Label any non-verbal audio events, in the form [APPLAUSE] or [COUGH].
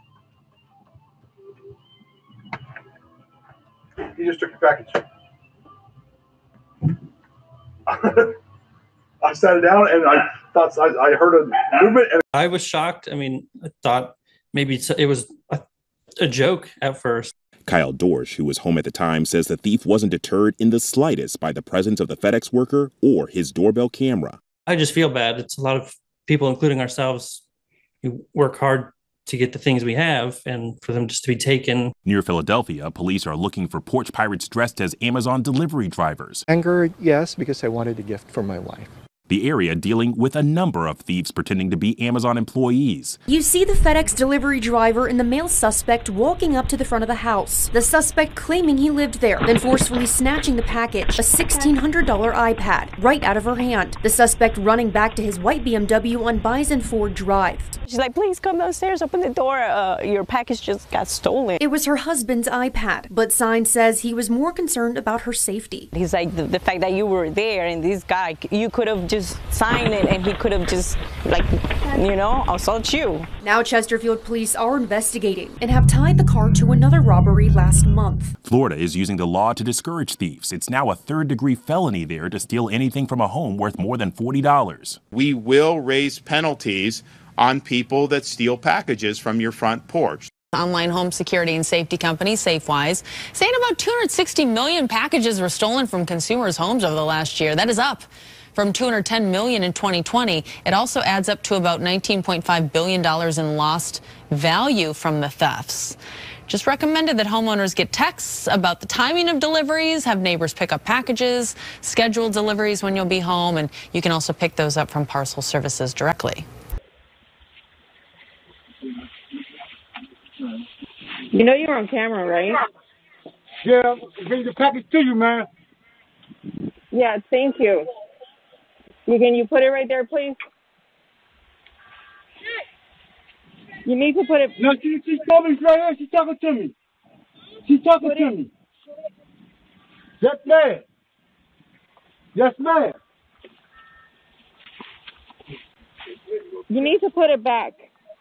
he just took your package. [LAUGHS] I sat it down and I thought I, I heard a movement and I was shocked. I mean, I thought maybe it was a, a joke at first. Kyle Dorsch, who was home at the time, says the thief wasn't deterred in the slightest by the presence of the FedEx worker or his doorbell camera. I just feel bad. It's a lot of people, including ourselves, who work hard to get the things we have, and for them just to be taken. Near Philadelphia, police are looking for porch pirates dressed as Amazon delivery drivers. Anger, yes, because I wanted a gift for my wife. The area dealing with a number of thieves pretending to be Amazon employees. You see the FedEx delivery driver and the male suspect walking up to the front of the house. The suspect claiming he lived there, then forcefully snatching the package, a $1,600 iPad, right out of her hand. The suspect running back to his white BMW on Bison Ford Drive. She's like, please come downstairs, open the door. Uh, your package just got stolen. It was her husband's iPad, but Sign says he was more concerned about her safety. He's like, the, the fact that you were there and this guy, you could have just signed it and he could have just, like, you know, assault you. Now Chesterfield police are investigating and have tied the car to another robbery last month. Florida is using the law to discourage thieves. It's now a third degree felony there to steal anything from a home worth more than $40. We will raise penalties on people that steal packages from your front porch. Online home security and safety company SafeWise saying about 260 million packages were stolen from consumers' homes over the last year. That is up from 210 million in 2020. It also adds up to about 19.5 billion dollars in lost value from the thefts. Just recommended that homeowners get texts about the timing of deliveries, have neighbors pick up packages, schedule deliveries when you'll be home, and you can also pick those up from parcel services directly. You know you're on camera, right? Yeah, bring the package to you, man. Yeah, thank you. You can you put it right there, please? You need to put it. No, she, she's right here. She's talking to me. She's talking Put to it- me. Yes, ma'am. Yes, ma'am. You need to put it back.